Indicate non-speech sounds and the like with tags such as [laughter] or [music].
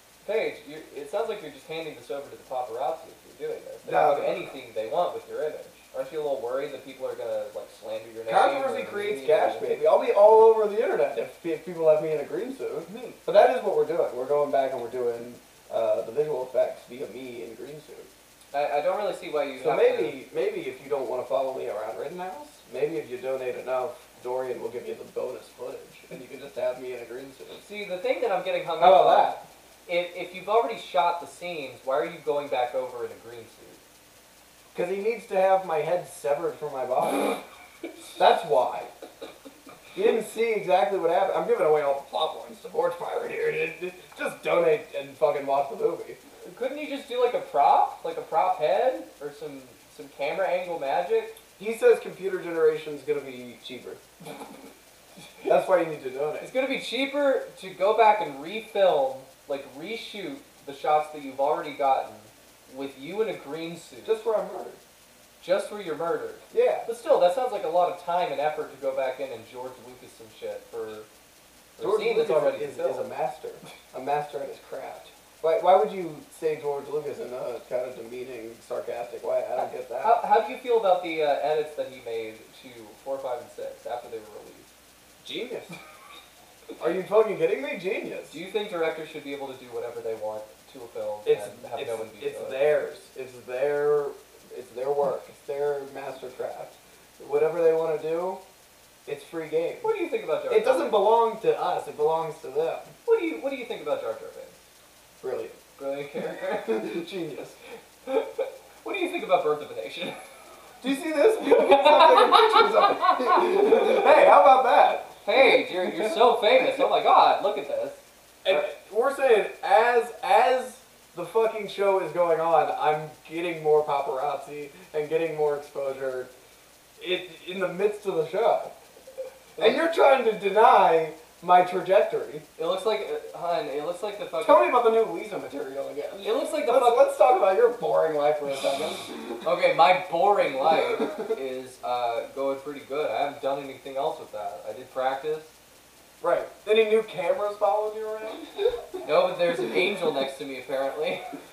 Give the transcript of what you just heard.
Paige, you it sounds like you're just handing this over to the paparazzi if you're doing this. They No, can do no, no. anything they want with your image. Aren't you a little worried that people are gonna, like, slander your name? Controversy or- creates cash, baby. I'll be all over the internet if, if people have me in a green suit. Hmm. But that is what we're doing. We're going back and we're doing uh, the visual effects via me in green suit. I, I don't really see why you So have maybe, maybe if you don't want to follow me around Rittenhouse, maybe if you donate enough, Dorian will give you the bonus footage, and you can just have me in a green suit. to... See, the thing that I'm getting hung How up on... about that? If, if you've already shot the scenes, why are you going back over in a green suit? Because he needs to have my head severed from my body. [laughs] That's why. You didn't see exactly what happened. I'm giving away all the plot points to Forge Pirate here. [laughs] dude. Just donate and fucking watch the movie. Couldn't you just do like a prop, like a prop head, or some some camera angle magic? He says computer generation is gonna be cheaper. That's why you need to donate. It's gonna be cheaper to go back and refilm, like reshoot the shots that you've already gotten with you in a green suit, just, Just where I'm murdered. just where you're murdered. Yeah. But still, that sounds like a lot of time and effort to go back in and George Lucas some shit for, for a George scene Lucas that's already is, is filmed. a master, a master at his craft. Why, why would you say George Lucas in a kind of demeaning, sarcastic way? I don't get that. How, how do you feel about the uh, edits that he made to four, five, and six after they were released? Genius. Are you fucking kidding me? Genius. Do you think directors should be able to do whatever they want to a film it's and have it's, no one veto it's it? theirs. It's their it's their work. It's their master craft. Whatever they want to do, it's free game. What do you think about Jar? It Jar doesn't Binks? belong to us. It belongs to them. What do you What do you think about Jar Jar Binks? Brilliant. [laughs] Brilliant character. Genius. what do you think about Birth of a Nation? [laughs] Do you see this? [laughs] People keep taking pictures of it. [laughs] hey, how about that? hey, you're you're so famous. Oh my God, look at this. And we're saying as as the fucking show is going on, I'm getting more paparazzi and getting more exposure. It in the midst of the show, and you're trying to deny my trajectory. It looks like, uh, hun. It looks like the fucking. Tell me about the new Lisa material again. It looks like the Let's, fucking. let's talk about your boring life for a second. Okay, my boring life is uh, going pretty good. I haven't done anything else with that. I did practice. Right. Any new cameras following you around? No, but there's an angel next to me apparently.